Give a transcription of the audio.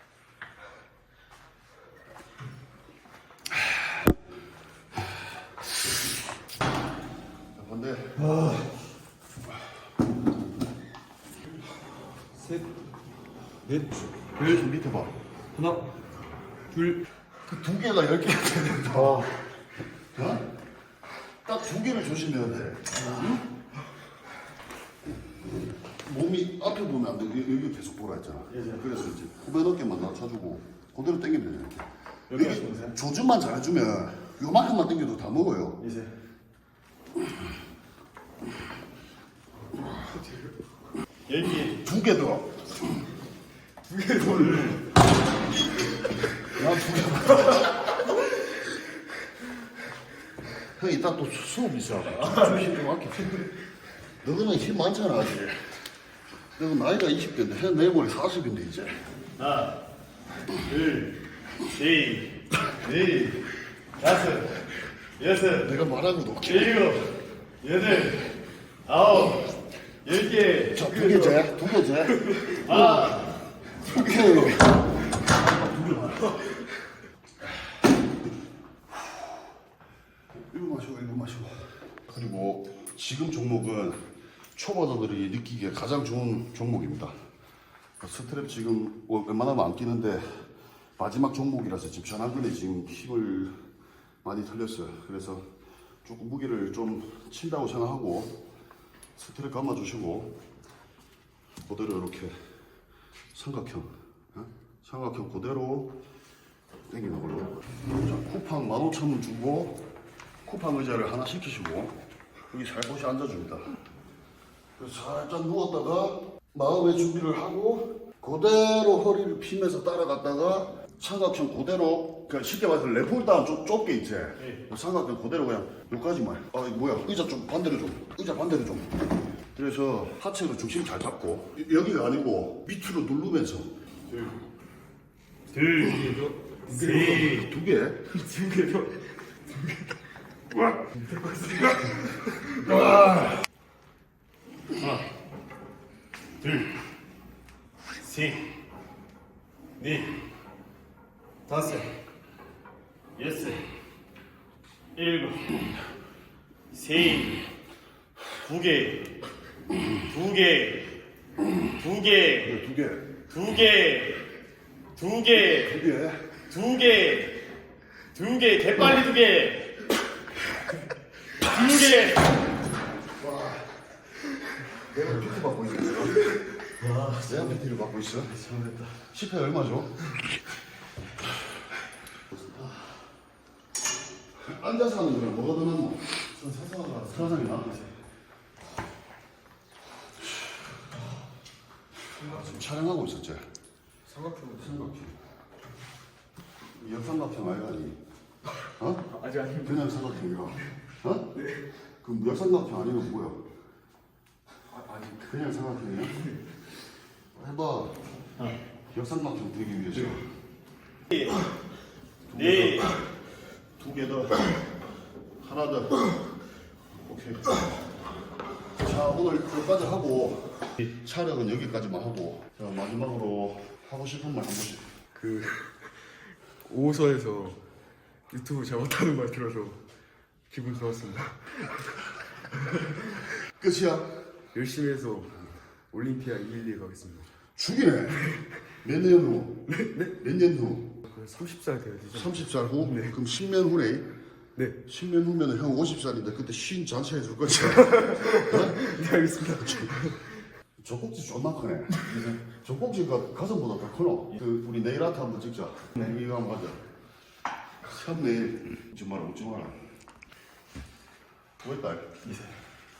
자, 반대 셋, 넷, 여기 밑에 봐. 하나, 둘, 그 두 개가 열 개가 되는다. 어? 딱두 개를 조심해야 돼. 응? 몸이 앞에 보면 안 돼. 여기, 여기 계속 보라 했잖아. 그래서 이제 후배 어깨만 낮춰주고 그대로 당기면 돼. 여기 여기? 조준만 잘해주면 요만큼만 당겨도 다 먹어요. 이제 열 개, 두개 더. 두 개를 야두 개. 형 이따 또 수업 있어. 조심 좀 할게. 너는 힘 많잖아 아직. 너 나이가 20대인데 내일 모레 40인데 이제. 하나, 둘, 셋, 넷, 다섯, 여섯, 내가 말하고 높게. 일곱, 여덟, 아홉, 열 개. 자, 두 개째, 두 개째. 하나, 두 개. 이거 마시고, 이거 마시고. 그리고 지금 종목은 초보자들이 느끼기에 가장 좋은 종목입니다. 스트랩 지금 뭐 웬만하면 안 끼는데 마지막 종목이라서 지금 전완근에 지금 힘을 많이 털렸어요. 그래서 조금 무게를 좀 친다고 생각하고 스트랩 감아주시고 그대로 이렇게 삼각형 어? 삼각형 그대로 당기는 걸로. 자, 쿠팡 15,000원 주고 쿠팡 의자를 하나 시키시고 여기 살포시 앉아줍니다. 그래서 살짝 누웠다가 마음의 준비를 하고 그대로 허리를 피면서 따라갔다가 삼각형 그대로 그러니까 쉽게 말해서 레폴다운 좀 좁게 있지 삼각형 그대로 그냥 여기까지만. 아 뭐야? 의자 좀 반대로 좀. 의자 반대로 좀 그래서 하체로 중심 잘 잡고 여- 여기가 아니고 밑으로 누르면서 둘, 개. 둘, 셋, 넷, 다섯, 여섯, 일곱, 셋, 두 개, 두 개, 두 개, 두 개. 두 개, 두 개, 두 개. 두 개, 두 개, 개빨리 두 개, 두 개. 내가 PT 받고 있어. 내가 PT를 받고 있어. 10회 얼마죠? 앉아서 하는 거랑 뭐가 더 낫노? 전 사사가 사상이 나? 촬영하고 있었지? 삼각형으로 삼각형. 역삼각형 아이가니? 어? 아직 아닙니다. 그냥 삼각형이라. 어? 그럼 역삼각형 아니면 뭐야? 아, 아직 그냥 삼각형이야? 해봐. 역삼각형 되기 위해서. 네, 두개 더. 하나 더. 오케이. 자, 오늘 여기까지 하고, 촬영은 여기까지만 하고, 자, 마지막으로 하고 싶은 말 한 번씩. 그 5호선에서 유튜브 잘못하는 말 들어서 기분 좋았습니다. 끝이야. 열심히 해서 올림피아 212에 가겠습니다. 죽이네. 몇 년 후? 몇년 후? 그 30살 돼야 되죠? 30살 후? 그럼 10년 후네. 네. 10년 후면 형 50살인데 그때 쉰 잔치 해줄 거지. 네, 알겠습니다. 젖꼭지 존나 크네. 젖꼭지가 가슴보다 더 크노. 그 우리 네일 아트 한번 찍자. 이거 한번 가자. 참. 웃지 마라, 웃지 마라. 왜 딸?